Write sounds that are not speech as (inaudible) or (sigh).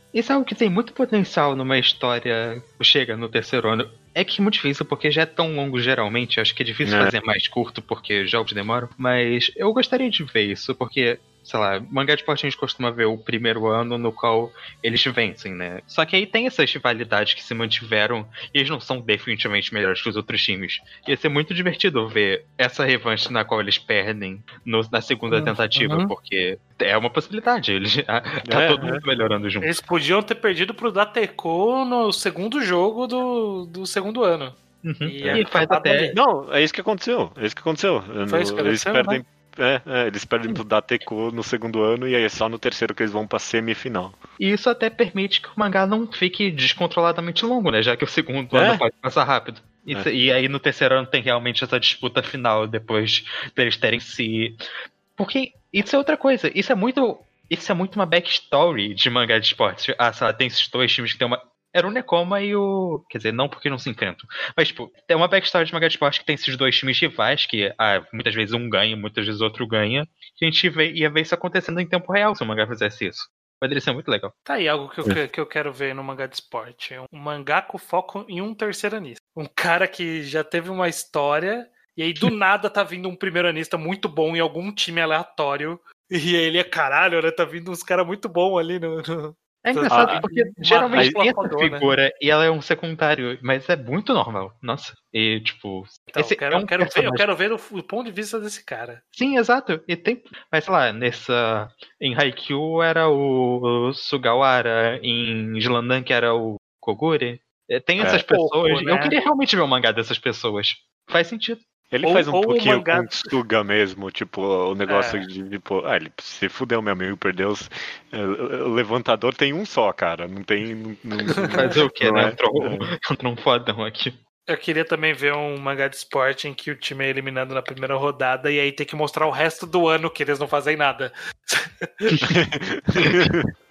Isso é algo que tem muito potencial numa história que chega no terceiro ano. É que é muito difícil, porque já é tão longo geralmente. Acho que é difícil É. fazer mais curto, porque jogos demoram. Mas eu gostaria de ver isso, porque, sei lá, mangá de esporte a gente costuma ver o primeiro ano no qual eles vencem, né? Só que aí tem essas rivalidades que se mantiveram e eles não são definitivamente melhores que os outros times. Ia ser muito divertido ver essa revanche na qual eles perdem no- na segunda Uhum. tentativa, porque é uma possibilidade. Eles, tá É, todo é. mundo melhorando junto. Eles podiam ter perdido pro Dateco no segundo jogo do, do segundo ano. Uhum. E E faz até. Não, é isso que aconteceu. É isso que aconteceu. Foi isso que eles aconteceu, perdem. É, é, eles perdem pro Dateco no segundo ano e aí é só no terceiro que eles vão pra semifinal. E isso até permite que o mangá não fique descontroladamente longo, né? Já que o segundo É. ano pode passar rápido. Isso- E aí no terceiro ano tem realmente essa disputa final depois deles terem se. Porque isso é outra coisa. Isso é muito. Isso é muito uma backstory de mangá de esportes. Ah, sei lá, tem esses dois times que tem uma. Era o Nekoma e o. Quer dizer, não porque não se enfrentam. Mas, tipo, tem uma backstory de mangá de esporte que tem esses dois times rivais, que ah, muitas vezes um ganha, muitas vezes outro ganha. A gente vê, ia ver isso acontecendo em tempo real se o mangá fizesse isso. Poderia ser muito legal. Tá aí algo que eu, que- que eu quero ver no mangá de esporte. Um mangá com foco em um terceiranista. Um cara que já teve uma história e aí do (laughs) nada tá vindo um primeiranista muito bom em algum time aleatório. E ele é caralho, né? Tá vindo uns caras muito bons ali no. no- É engraçado Ah, porque uma geralmente tem essa flopodona, né? figura e ela é um secundário, mas é muito normal. Nossa. E tipo. Então, esse eu, quero, é um eu, quero ver, eu quero ver o, o ponto de vista desse cara. Sim, exato. E tem. Mas sei lá, nessa. Em Haikyuu era o Sugawara, em Slandan que era o Kogure. É, Tem É. essas Pouco, pessoas. Eu né? queria realmente ver um mangá dessas pessoas. Faz sentido. Ele Ou- faz um pouquinho mangá- com Suga mesmo, tipo, o negócio É. de, tipo, ah, ele se fudeu, meu amigo, perdeu os, eh, o levantador tem um só, cara, não tem... Não, não- (laughs) Fazer o quê, não né? é- Entrou, é. entrou (laughs) um fodão aqui. Eu queria também ver um mangá de esporte em que o time é eliminado na primeira rodada e aí tem que mostrar o resto do ano que eles não fazem nada. (laughs)